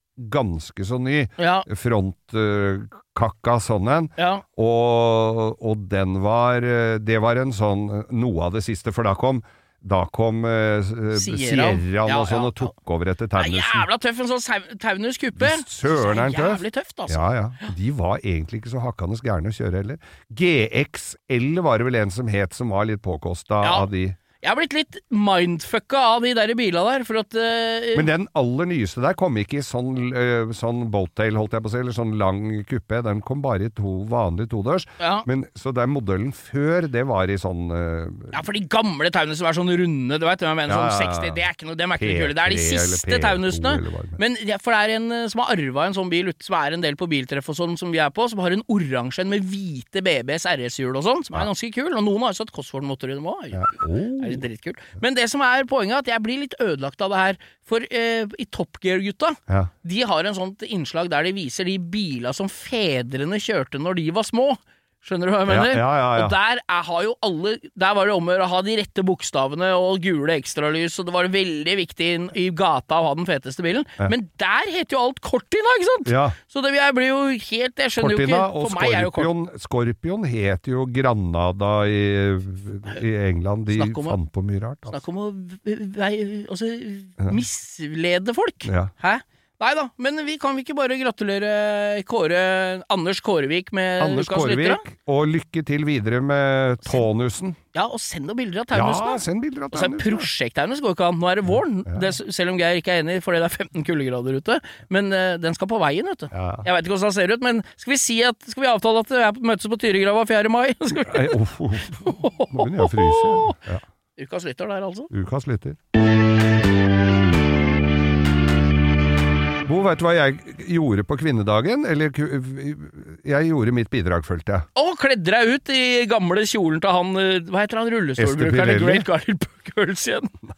ganske så ny. ja, Frontkakka sånn en. ja. Og, og den var eh, Det var en sånn Noe av det siste, for da kom da kom eh, Sierraen. Sierraen Ja, og sånn ja, og tok over etter Det er Taunusen. jævla tøff, en sånn sau- Taunus kuppe. Visst søren er den tøff. Jævlig tøft, altså. Ja, ja. De var egentlig ikke så hakkende gærne å kjøre heller. GXL var det vel en som het, som var litt påkosta Ja. av de. Jeg har blitt litt mindfucka av de der bila der, for at eh, Men den aller nyeste der kom ikke i sånn, eh, sånn boattail, holdt jeg på å si, eller sånn lang kuppe. Den kom bare i to vanlige todørs. ja. Men, så den modellen før, det var i sånn eh, Ja, for de gamle taunene som er sånn runde, du veit, sånn Ja, ja, ja. 60, det er ikke noe, dem er ikke noe kule. Det er de P3 eller siste P2 taunusene. eller hva det er. Men ja, for det er en eh, som har arva en sånn bil, ut- som er en del på biltreff og sånn, som vi er på, som har en oransje en med hvite BBs RS-hjul og sånn, som er ganske kul. Og noen har jo satt Cosworth-motor i dem òg. Ja. Oh. Er er dritkult. Men det som er poenget, er at jeg blir litt ødelagt av det her. For eh, i Top Gear-gutta, Ja. de har en sånt innslag der de viser de bila som fedrene kjørte når de var små. Skjønner du hva jeg Ja, mener? ja, ja, ja. Og der er, har jo alle Der var det om å gjøre å ha de rette bokstavene og gule ekstralys, og det var veldig viktig inn i gata å ha den feteste bilen. Men der heter jo alt Cortina, ikke sant? Ja. Så det, jeg blir jo helt Jeg skjønner jo Cortina ikke og For meg er jo Cortina Scorpion Scorpion heter jo Granada i, i England. De Snakk om å- fant på mye rart. Altså. Snakk om å v- vei- altså, mislede folk. Ja. Hæ? Nei da, men vi kan vi ikke bare gratulere Kåre, Anders Kårevik med Anders eh, Lukas Lyttere? Kårevik, og lykke til videre med tonusen. Ja, og send noen bilder av Ja, taunusen. da. send bilder av Og så er tonusen. Prosjekt-Taunus går ikke an. Nå er det våren, det, selv om Geir ikke er enig fordi det er 15 kuldegrader ute. Men eh, den skal på veien, vet du. Ja. Jeg veit ikke hvordan den ser ut, men skal vi, si at, skal vi avtale at vi er på- møtes på Tyrigrava 4. mai? Skal vi- Nei, uff, uff. Nå begynner jeg å fryse. Ja. Ukas lytter der, altså. Ukas lytter. Bo, veit du hva jeg gjorde på kvinnedagen? Eller ku- jeg gjorde mitt bidrag, følte jeg. Og kledde deg ut i gamle kjolen til han eh, Hva heter han rullestolbrukeren i Esther Pirelli? Great Garden Girls igjen?